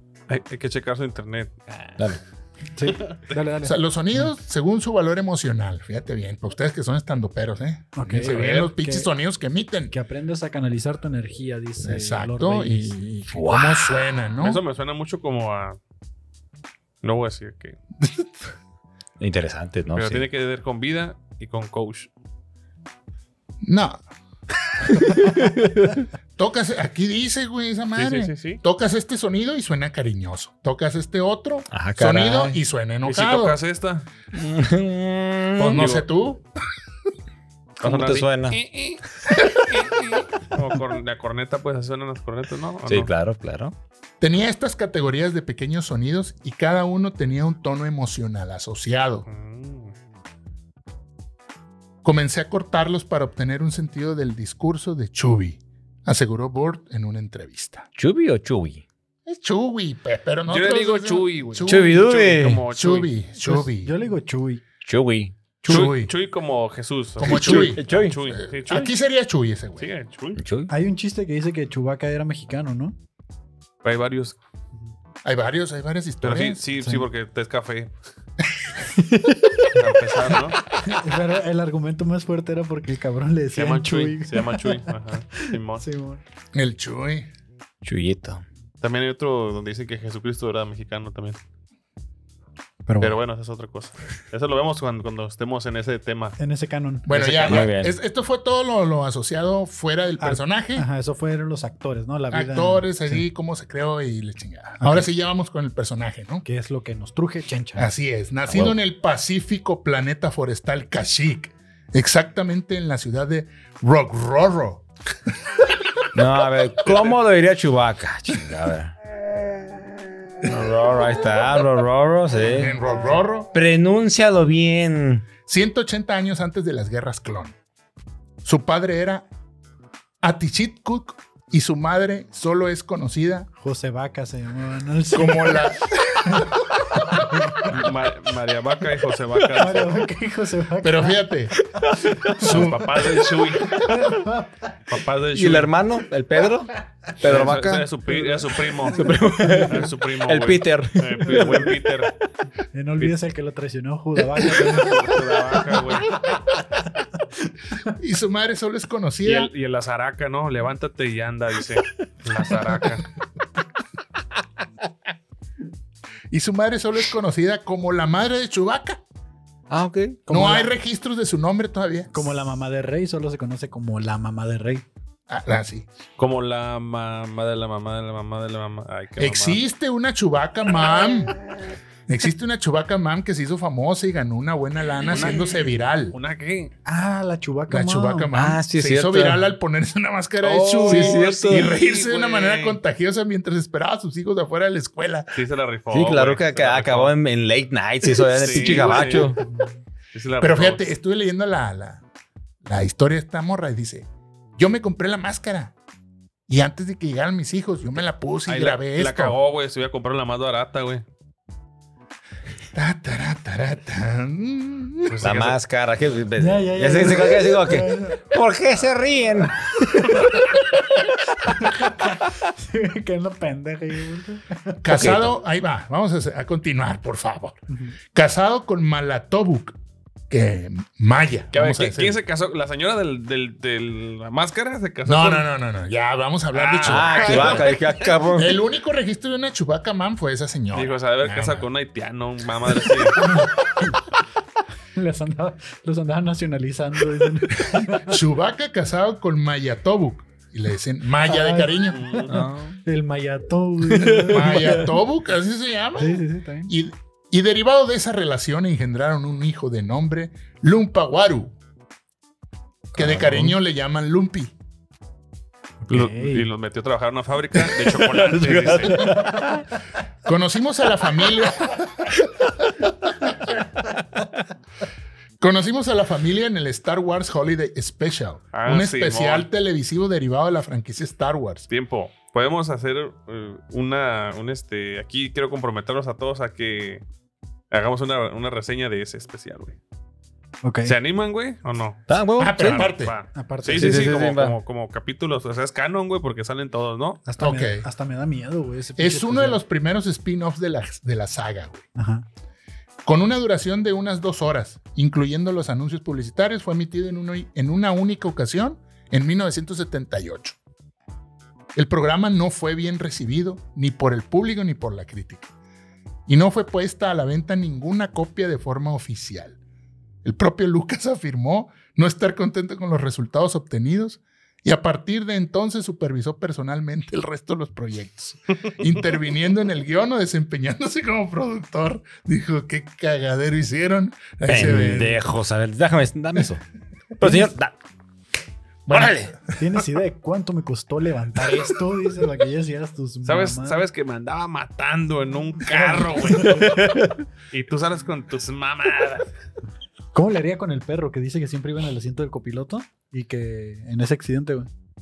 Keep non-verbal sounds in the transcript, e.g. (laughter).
Hay, hay que checar su internet. dale. Sí. (laughs) Dale, dale. O sea, los sonidos según su valor emocional. Fíjate bien, para ustedes que son estandoperos, ¿eh? Ok. Se ven Eh, los pinches que- sonidos que emiten. que aprendes a canalizar tu energía, dice. Lord Exacto. Bailey. Y, y cómo suena, ¿no? Eso me suena mucho como a. No voy a decir que. Interesante, ¿no? pero Sí. tiene que ver con vida y con coach. No. (laughs) Tocas, aquí dice, güey, esa Sí, madre. sí, sí, sí. Tocas este sonido y suena cariñoso. Tocas este otro Ah, caray. sonido y suena Y si enojado. tocas esta, pues no digo- sé tú. (laughs) ¿Cómo va a te sonar suena? así. Como cor- la corneta, pues suenan las cornetas, ¿no? ¿O Sí, no? claro, claro. Tenía estas categorías de pequeños sonidos y cada uno tenía un tono emocional asociado. Mm. Comencé a cortarlos para obtener un sentido del discurso de Chubby, aseguró Burt en una entrevista. ¿Chubi o Chubi? Es Chubby, pe- pero no. Yo le digo Chuy, güey. Chuy. Chubi Chuy, Dubi. como Oh, Chuy. Chubby, Pues, Chubby. Yo le digo Chuy. Chubi. Chuy. Chuy. Chuy como Jesús. Como Chuy. Chuy. Chuy. Chuy. Sí, Chuy. Aquí sería Chuy ese güey. Sí, Chuy. Chubi. Hay un chiste que dice que Chubaca era mexicano, ¿no? Hay varios. Hay varios, hay varias Pero historias. sí, sí, Sí. sí, porque te es (laughs) café. Para empezar, ¿no? Pero el argumento más fuerte era porque el cabrón le Se decía llama Chuy. Chuy. Se llama Chuy. Ajá. Simón. Sí, mon. El Chuy. Chuyito. También hay otro donde dicen que Jesucristo era mexicano también. Pero, Pero bueno, bueno, esa es otra cosa. Eso lo vemos cuando, cuando estemos en ese tema. en ese canon. Bueno, Ese ya. cabrón. ya. Muy bien. Es- esto fue todo lo, lo asociado fuera del Ah, personaje. Ajá, eso fueron los actores, ¿no? La vida. actores, sí, allí, cómo se creó y le chingada. Ahora sí ya vamos con el personaje, ¿no? Que es lo que nos truje, chencha. Así es. Nacido huevo. en el pacífico planeta forestal Kashyyyk, exactamente en la ciudad de Rogroro. No, a ver, ¿cómo lo diría Chubaca? Chingada. Rororo, ahí está. Rororo, sí. En Rogroro, Prenúncialo bien. 180 años antes de las guerras clon. Su padre era Atichitkuk y su madre solo es conocida José Vaca se llamaba. ¿no? El- como la Ma- María Vaca y José Vaca. Mario Vaca y José Vaca. Pero fíjate, Los papás del Chuy. Papás del ¿Y Chuy. el hermano? ¿El Pedro? Era ¿Pedro su- Vaca? Era su, pri- era su primo. Era su primo. El güey. Peter. Eh, El buen Peter. Eh, no olvides el que lo traicionó, Judá (laughs) Vaca. La vaca, güey. y su madre solo es Y conocida el, y el azaraca, ¿no? Levántate y anda, dice. La zaraca. y su madre solo es conocida como la madre de Chewbacca. Ah, ok. Como no la- hay registros de su nombre todavía. Como la mamá de Rey, solo se conoce como la mamá de Rey. Ah, ah, sí. Como la mamá de la mamá de la mamá de la mamá. Ay, qué mamá. Existe una Chubaca Mam. Existe una Chubaca Mam que se hizo famosa y ganó una buena lana haciéndose viral. ¿Una qué? Ah, la Chubaca. La Mom. Chubaca Mam Ah, sí, es se hizo cierto. viral al ponerse una máscara de Oh, Chewbacca sí, es cierto. y reírse de una Sí, manera güey. contagiosa mientras esperaba a sus hijos afuera de la escuela. Sí, se la rifó. Sí, claro Oh, güey. que Se la acá- rifó. acabó en, en late night, se hizo ya en el Sí, pinche güey. gabacho. Sí, se la Pero rifó. fíjate, estuve leyendo la, la, la historia de esta morra y dice: Yo me compré la máscara. Y antes de que llegaran mis hijos, yo me la puse y Ahí la, grabé esto. la cagó, güey. Se iba a comprar la más barata, güey. Ta, tará, tará, tan. Pues, La sí, máscara. que- Ya, ya, ya. Ya sé- sé- sé- (laughs) sé- digo que, ¿Por qué se ríen? (laughs) que es lo pendeja. güey. Casado, ahí va, vamos a, hacer- a continuar, por favor. Casado con Malatobuk, que maya. Que, a ver, vamos a ¿quién, decir. quién se casó? ¿La señora del, del, del- la máscara se casó? No, con- no, no, no, no, ya vamos a hablar de Ah, Chewbacca. Chubaca, dije, ah, cabrón. (laughs) El único registro de una Chubaca Man fue esa señora. Dijo, o sea, de haber Nada casado más. con un haitiano, un mamá de así. Les andaba, los andaba nacionalizando. dicen. Chewbacca casado con Mayatobuk. Y le dicen Maya de Ay. cariño. El Mayato. güey. Mayatobuk, así se llama. Sí, sí, sí, también. Y, y derivado de esa relación engendraron un hijo de nombre Lumpawaru, que de cariño le llaman Lumpi. Lo- Ok. y los metió a trabajar en una fábrica de chocolates. dice. Conocimos a la familia. Conocimos a la familia en el Star Wars Holiday Special, Ah, un Simón. especial televisivo derivado de la franquicia Star Wars. Tiempo. Podemos hacer eh, una, un este, aquí quiero comprometernos a todos a que hagamos una, una reseña de ese especial, güey. Ok. ¿Se animan, güey, o no? ¿Está, huevo? Ah, pero Sí. aparte. Va. Aparte. Sí, sí, sí, Sí, sí, como, sí, va. como- como capítulos, o sea, es canon, güey, porque salen todos, ¿no? Hasta, Ok. me, hasta me da miedo, güey. ese Es pinche uno de los especial. primeros spin-offs de la, de la saga, güey. Ajá. Con una duración de unas dos horas, incluyendo los anuncios publicitarios, fue emitido en, uno- en una única ocasión en 1978. El programa no fue bien recibido ni por el público ni por la crítica, y no fue puesta a la venta ninguna copia de forma oficial. El propio Lucas (laughs) afirmó no estar contento con los resultados obtenidos y a partir de entonces supervisó personalmente el resto de los proyectos, interviniendo en el guión o desempeñándose como productor. Dijo, qué cagadero hicieron. Ahí se ve. Pendejos. A ver, déjame, dame eso. Pero, señor, da- Bueno, órale. ¿Tienes idea de cuánto me costó levantar esto? Dice para que ya hicieras tus. ¿Sabes, mamadas. sabes que me andaba matando en un carro, güey. y tú sales con tus mamadas. ¿Cómo le haría con el perro que dice que siempre iba en el asiento del copiloto y que en ese accidente, güey?